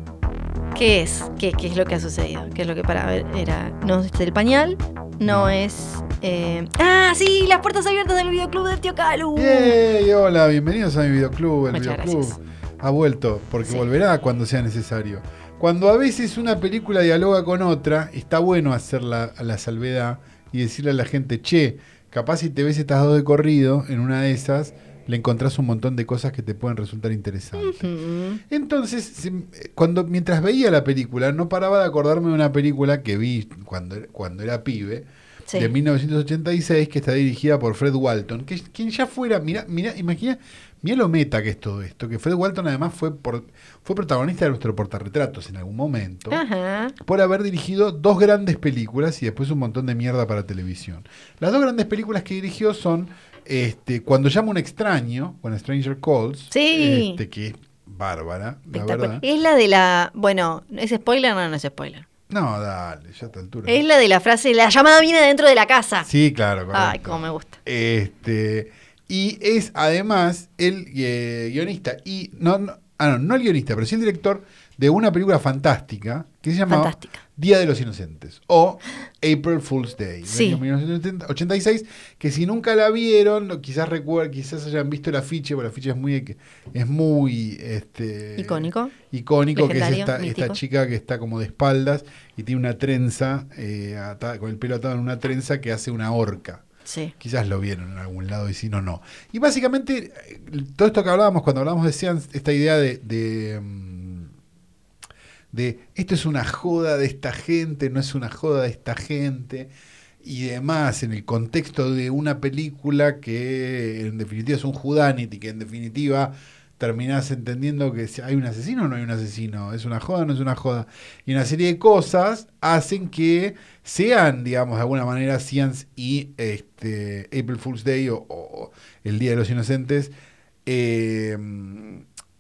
¿qué es? ¿Qué, qué es lo que ha sucedido? ¿Qué es lo que para ver era? No es el pañal, no es. eh, ¡Ah, sí! Las puertas abiertas del videoclub del tío Calu. Yay, hola, bienvenidos a mi videoclub. El Muchas videoclub gracias. ha vuelto, porque Sí. volverá cuando sea necesario. Cuando a veces una película dialoga con otra, está bueno hacer la, la salvedad y decirle a la gente, che, capaz si te ves estas dos de corrido, en una de esas, le encontrás un montón de cosas que te pueden resultar interesantes. Mm, Entonces, se- cuando, mientras veía la película, no paraba de acordarme de una película que vi cuando, cuando era pibe, sí. de 1986, que está dirigida por Fred Walton, que quien ya fuera, mira, mira, imagina, mira lo meta que es todo esto, que Fred Walton además fue, por, fue protagonista de nuestro portarretratos en algún momento, Ajá. por haber dirigido dos grandes películas y después un montón de mierda para televisión. Las dos grandes películas que dirigió son este, Cuando llama un extraño, When a Stranger Calls, Sí. este, que es bárbara, la Espectacular. verdad. Es la de la. Bueno, ¿es spoiler? No, no es spoiler. No, dale, ya a esta altura. Es la de la frase: la llamada viene de dentro de la casa. Sí, claro. Ay, correcto. cómo me gusta. Este, y es además el eh, guionista, y no, no, ah, no, no el guionista, pero sí el director de una película fantástica que se llama Fantástica. Día de los Inocentes o April Fool's Day, del Sí. año 1986, que si nunca la vieron, no, quizás recuer- quizás hayan visto el afiche, porque el afiche es muy, es muy este, Icónico. icónico, que es Legendario, esta, mítico. esta chica que está como de espaldas y tiene una trenza, eh, atada- con el pelo atado en una trenza que hace una horca. Sí. Quizás lo vieron en algún lado y si no, no. Y básicamente, eh, todo esto que hablábamos cuando hablábamos de Sean, esta idea de, de, mm, de esto es una joda de esta gente, no es una joda de esta gente y demás en el contexto de una película que en definitiva es un Judanity, que en definitiva terminás entendiendo que si hay un asesino o no hay un asesino, es una joda o no es una joda. Y una serie de cosas hacen que sean, digamos, de alguna manera Science y este, April Fool's Day o, o El Día de los Inocentes eh,